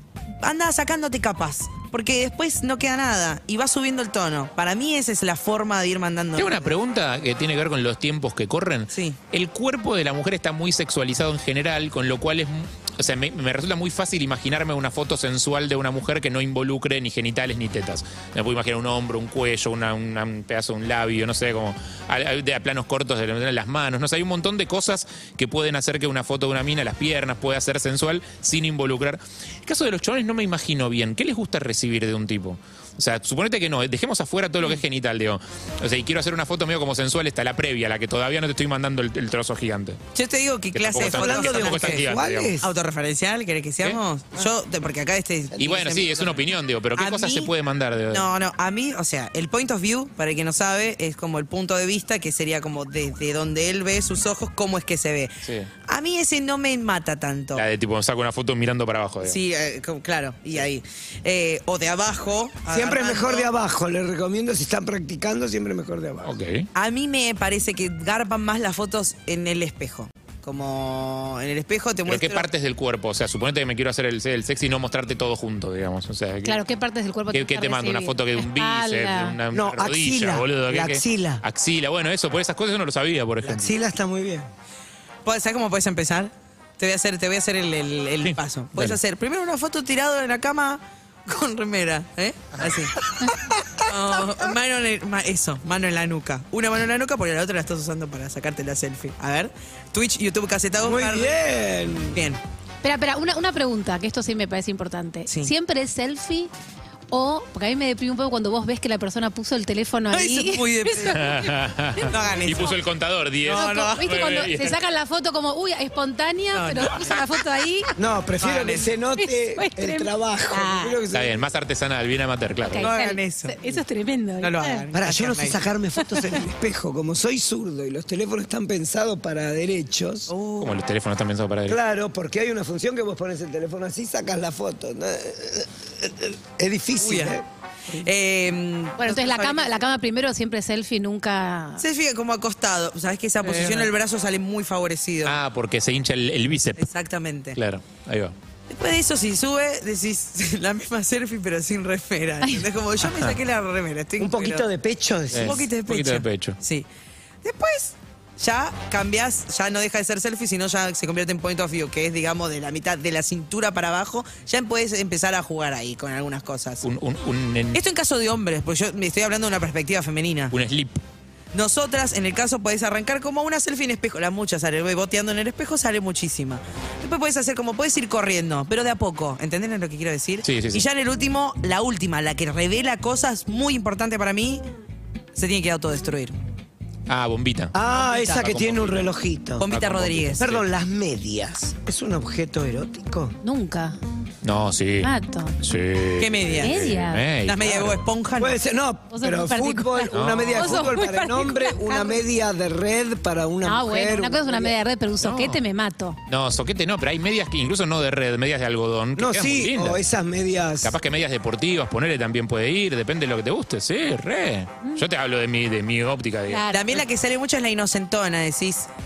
Anda sacándote capas, porque después no queda nada y va subiendo el tono. Para mí esa es la forma de ir mandando. Tengo una pregunta que tiene que ver con los tiempos que corren. Sí. El cuerpo de la mujer está muy sexualizado en general, con lo cual es. mu- O sea, me, me resulta muy fácil imaginarme una foto sensual de una mujer que no involucre ni genitales ni tetas. Me puedo imaginar un hombro, un cuello, una- una- un pedazo de un labio, no sé, como al- al- de a planos cortos de las manos. No sé, hay un montón de cosas que pueden hacer que una foto de una mina, las piernas, pueda ser sensual sin involucrar. El caso de los chavales no me imagino bien. ¿Qué les gusta recibir de un tipo? O sea, suponete que no, eh, dejemos afuera todo lo que es genital, digo. O sea, y quiero hacer una foto medio como sensual, está la previa, la que todavía no te estoy mandando el, el trozo gigante. Yo te digo que, Que clase de tampoco está- fotos Hablando de tampoco está ¿qué? gigante, digamos. ¿Cuáles? autorreferencial, ¿querés que seamos? Yo, te- porque acá este... Y bueno, sí, es una opinión, digo, pero ¿qué A cosas mí- se puede mandar de No, no, a mí, o sea, el point of view, para el que no sabe, es como el punto de vista que sería como desde donde él ve sus ojos, cómo es que se ve. Sí. A mí ese no me mata tanto. La de tipo, saco una foto mirando para abajo, digo. Sí, eh, como- claro, y ahí. Eh, o de abajo. Siempre agarrando. mejor de abajo, les recomiendo si están practicando, siempre mejor de abajo. Ok. A mí me parece que garpan más las fotos en el espejo. Como en el espejo te ¿Pero muestra. qué partes del cuerpo? O sea, suponete que me quiero hacer el, el sexy y no mostrarte todo junto, digamos. O sea, que- Claro, ¿qué partes del cuerpo ¿Qué, qué gusta te mando? ¿Una recibir? foto que de un La bíceps, espalda. de una No, rodilla, axila, boludo? ¿qué- la qué? axila. Axila, bueno, eso, por esas cosas yo no lo sabía, por La ejemplo. axila está muy bien. ¿Puedes- ¿Sabes cómo puedes empezar? Te voy a hacer, te voy a hacer el, el- el Sí, paso. Puedes dale. hacer primero una foto tirado en la cama con remera, ¿eh? Así. Oh, mano en el- ma- eso, mano en la nuca. Una mano en la nuca porque la otra la estás usando para sacarte la selfie. A ver, Twitch, YouTube, casetados. Muy par- bien. Bien. Espera, espera, una, una pregunta, que esto sí me parece importante. Sí. ¿Siempre es selfie O, porque a mí me deprime un poco cuando vos ves que la persona puso el teléfono ahí. Ay, eso es muy de- Eso- No hagan Y eso. puso el contador, 10. No, no. Viste cuando Bien. se sacan la foto como, uy, espontánea, No, pero no. puso la foto ahí. No, prefiero Vale. que se note Eso es el tremendo. trabajo. Ah. prefiero que se- Está bien, más artesanal, bien amateur, claro. Ok, No hagan dale. eso. Eso es tremendo. No lo ¿viste? hagan. Pará, yo no sé Ahí. sacarme fotos en el espejo. Como soy zurdo y los teléfonos están pensados para derechos. Uh, Como los teléfonos están pensados para él. Claro, porque hay una función que vos pones el teléfono así, sacas la foto. ¿no? Es uy, difícil, ¿eh? eh, Bueno, entonces la nosotros cama, la cama primero siempre selfie, nunca. Se fija como acostado. Sabes que esa posición el brazo sale muy favorecido. Eh, Ah, porque se hincha el, el bíceps. Exactamente. Claro, ahí va. Después de eso, si sube, decís la misma selfie, pero sin remera. Ay. Es como yo me saqué la remera. estoy- Un poquito pero- de pecho, decís. Eh, Un poquito de un pecho. poquito de pecho. Sí. Después ya cambias, ya no deja de ser selfie, sino ya se convierte en point of view, que es, digamos, de la mitad de la cintura para abajo. Ya puedes empezar a jugar ahí con algunas cosas. Un, un, un, Esto en caso de hombres, porque yo me estoy hablando de una perspectiva femenina. un slip. Nosotras, en el caso, podés arrancar como una selfie en espejo. La mucha sale, voy boteando en el espejo, sale muchísima. Después podés hacer como, podés ir corriendo, pero de a poco. ¿Entendés lo que quiero decir? Sí, sí, sí. Y ya en el último, la última, la que revela cosas muy importante para mí, se tiene que autodestruir. Ah, bombita. Ah, Bombita. esa que Con tiene un bombita. relojito. Bombita Ah, con Rodríguez. bombita, sí. Perdón, las medias. ¿Es un objeto erótico? Nunca. No, sí. Mato. Sí. ¿Qué medias? Medias. Eh, Las medias de Bob Esponja. no. Puede ser, no, sos pero muy particular. fútbol, una No. media de Vos sos fútbol muy para el hombre, particular, una Harry. media de red para una ah, mujer. bueno, una cosa es una media de red, pero un soquete No. me mato. No, soquete no, pero hay medias que incluso no de red, medias de algodón. que No, quedan muy sí, lindas. o esas medias... Capaz que medias deportivas, ponerle también puede ir, depende de lo que te guste, sí, re. Yo te hablo de mi, de mi óptica, de Claro. También la que sale mucho es la inocentona, decís.